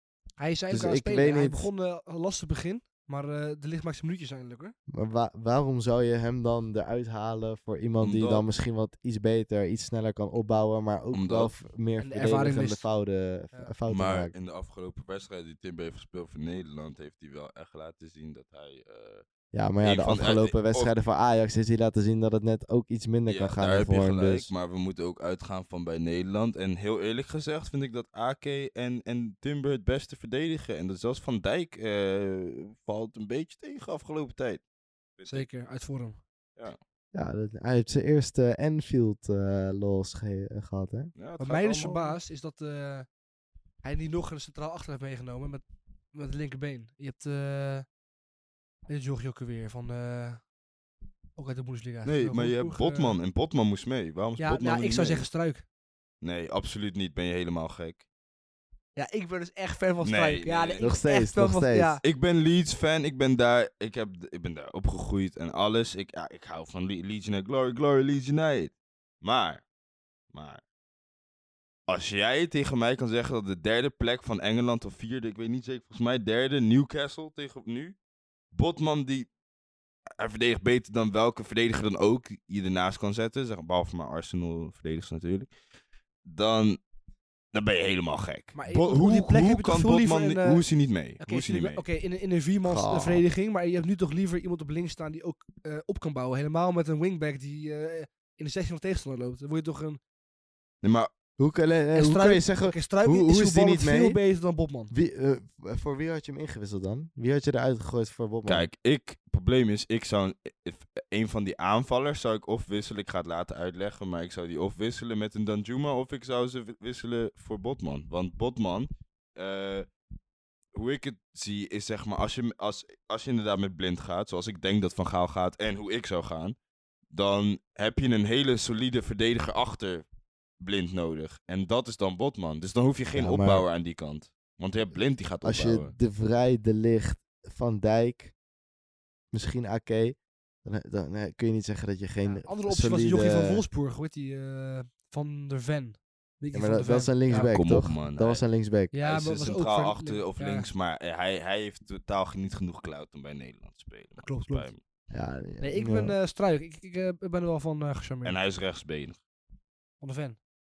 Hij zei Dus ook aan het ik spelen. weet Hij niet- begon eh, lastig begin. Maar eh, de licht maakt zijn minuutjes eindelijk hoor. Maar wa- waarom zou je hem dan eruit halen voor iemand die Omdat- dan misschien wat iets beter, iets sneller kan opbouwen, maar ook Omdat- wel f- meer En de ervaring verdedigende mist. fouten, eh, Ja. fouten Maar maakt? in de afgelopen wedstrijd die Timber heeft gespeeld voor Nederland, heeft hij wel echt laten zien dat hij... eh, Ja, maar ja, Eén de van de- afgelopen of- wedstrijden van Ajax heeft hij laten zien dat het net ook iets minder kan gaan oh. daar dan heb voor je hem. gelijk, Dus maar we moeten ook uitgaan van bij Nederland. En heel eerlijk gezegd vind ik dat AK en, en Timber het beste verdedigen. En dat zelfs Van Dijk eh, valt een beetje tegen afgelopen tijd. Vind ik. Zeker, uit vorm. ja, dat- hij heeft zijn eerste Enfield eh los ge- eh, gehad, hè? Ja, het Wat gaat mij dus allemaal- verbaast is dat eh, hij niet nog een centraal achter heeft meegenomen met, met het linkerbeen. Je hebt eh weet je jochie ook weer van eh, ook uit de Bundesliga. Nee, Van maar je hebt Wolfsburg, eh, Botman en Botman moest mee. Waarom is ja, Botman nou, niet ik zou mee? zeggen Struik. Nee, absoluut niet. Ben je helemaal gek. Ja, ik ben dus echt fan van Nee, Struik. nee, ja, nee. ik ben Nog echt steeds, fan nog van- steeds. Ja, Ik ben Leeds fan. Ik ben daar, ik heb, ik ben daar opgegroeid en alles. Ik, ja, ik hou van Le Legion United. Glory, glory, Leeds United. Maar, maar. Als jij tegen mij kan zeggen dat de derde plek van Engeland of vierde, ik weet niet zeker, volgens mij derde, Newcastle tegen nu. Botman die, hij verdedigt beter dan welke verdediger dan ook je ernaast kan zetten. Zeg, behalve maar Arsenal verdedigers natuurlijk. Dan, dan ben je helemaal gek. Maar Bo- op hoe die plek hoe heb je kan toch veel liever Botman, een, ni- eh, hoe is hij niet mee? Oké, hoe is hij niet natuurlijk- mee? oké, in, een- in een viermans eh, Goh. verdediging, maar je hebt nu toch liever iemand op links staan die ook eh, op kan bouwen. Helemaal met een wingback die eh, in de 16 van tegenstander loopt. Dan word je toch een Nee, maar Hoe kan, eh, hoe Struik- kan je zeggen... Kijk, Struik Hoe- hoe is, is die voetballend niet veel mee? beter dan Bobman. Wie, eh, voor wie had je hem ingewisseld dan? Wie had je eruit gegooid voor Bobman? Kijk, ik, het probleem is, ik zou een, een van die aanvallers zou ik of wisselen, ik ga het later uitleggen, maar ik zou die of wisselen met een Danjuma of ik zou ze wi- wisselen voor Botman. Want Botman, eh, hoe ik het zie, is zeg maar, als je, m- als, als je inderdaad met blind gaat, zoals ik denk dat Van Gaal gaat en hoe ik zou gaan, dan heb je een hele solide verdediger achter blind nodig. En dat is dan Botman. Dus dan hoef je geen Ja, maar- opbouwer aan die kant. Want je hebt blind die gaat Als opbouwen. je De Vrij, De Licht, Van Dijk, misschien AK, dan, dan eh, kun je niet zeggen dat je geen eh, Ja, andere optie was die solide- jochie van Wolfsburg, hoe heet die? eh, van der Ven. Nicky Ja, van maar der dat, dat is Ven. een linksback, Ja, kom op, toch? man. Dat was een linksback. Ja, hij maar is eh, dat was ook centraal voor- achter of ja. links, maar eh, hij, hij heeft totaal ge- niet genoeg clout om bij Nederland te spelen. man. Klopt, Bij klopt. hem. Ja, ja, Nee, ik ja. ben eh Struik. Ik, ik eh, ben er wel van eh En gecharmeerd. hij is rechtsbenig. Van der Ven.